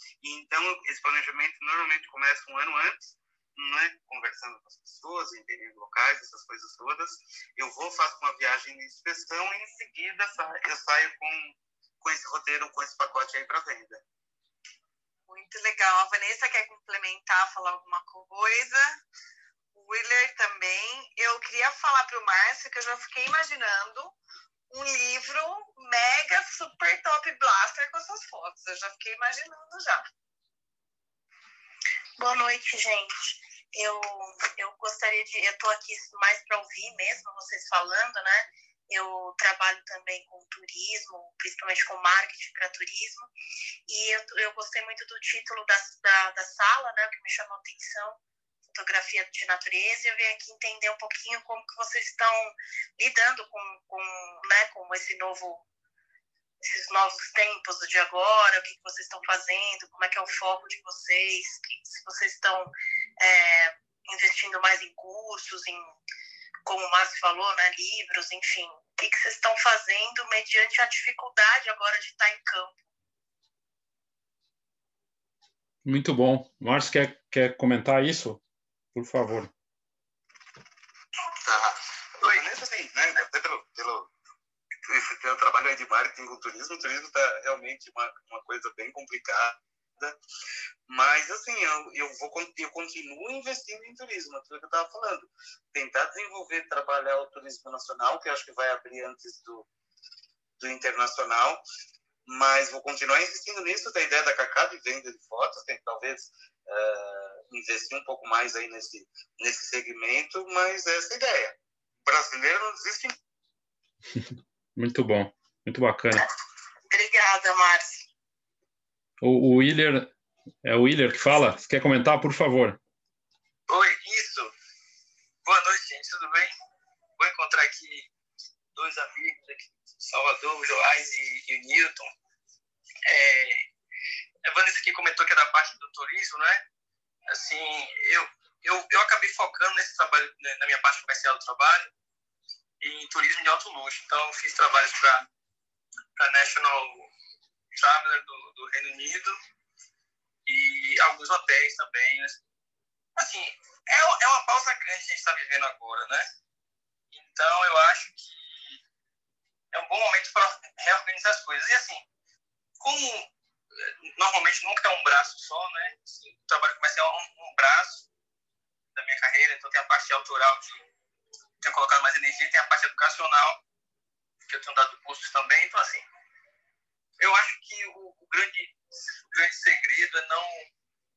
E então, esse planejamento normalmente começa um ano antes, né? conversando com as pessoas, entendendo locais, essas coisas todas. Eu vou, faço uma viagem de inspeção e em seguida eu saio com, com esse roteiro, com esse pacote aí para venda. Muito legal. A Vanessa quer complementar, falar alguma coisa? Wheeler também. Eu queria falar para o Márcio que eu já fiquei imaginando um livro mega super top blaster com essas fotos. Eu já fiquei imaginando já. Boa noite, gente. Eu, eu gostaria de. Eu estou aqui mais para ouvir mesmo vocês falando, né? Eu trabalho também com turismo, principalmente com marketing para turismo. E eu, eu gostei muito do título da, da, da sala, né? Que me chamou a atenção fotografia de natureza e eu vim aqui entender um pouquinho como que vocês estão lidando com, com, né, com esse novo esses novos tempos de agora, o que, que vocês estão fazendo, como é que é o foco de vocês, se vocês estão é, investindo mais em cursos, em, como o Márcio falou, né, livros, enfim, o que, que vocês estão fazendo mediante a dificuldade agora de estar em campo. Muito bom. Márcio, quer, quer comentar isso? Por favor. Tá. Oi, assim, né, até pelo, pelo, pelo trabalho de marketing com turismo, o turismo está realmente uma, uma coisa bem complicada. Mas, assim, eu, eu, vou, eu continuo investindo em turismo, aquilo que eu estava falando. Tentar desenvolver, trabalhar o turismo nacional, que eu acho que vai abrir antes do, do internacional. mas vou continuar insistindo nisso. Tem a ideia da Cacá de venda de fotos, tem talvez uh, investir um pouco mais aí nesse, nesse segmento, mas essa é a ideia. O brasileiro não desiste. Muito bom, muito bacana. Obrigada, Márcio. O, o Willer, é o Willer que fala? Você quer comentar, por favor? Oi, isso. Boa noite, gente, tudo bem? Vou encontrar aqui dois amigos aqui Salvador, o Joás e, e o Newton. É, a Vanessa aqui comentou que é da parte do turismo, né? Assim, eu, eu, eu acabei focando nesse trabalho, né, na minha parte comercial do trabalho, em turismo de alto luxo. Então, fiz trabalhos para a National Traveler do, do Reino Unido e alguns hotéis também. Assim, é, é uma pausa grande que a gente está vivendo agora, né? Então, eu acho que é um bom momento para reorganizar as coisas. E assim, como normalmente nunca é um braço só, né? Assim, o trabalho comercial é um, um, braço da minha carreira, então tem a parte autoral de ter colocado mais energia, tem a parte educacional, que eu tenho dado cursos também. Então, assim, eu acho que o, o grande, o grande segredo é não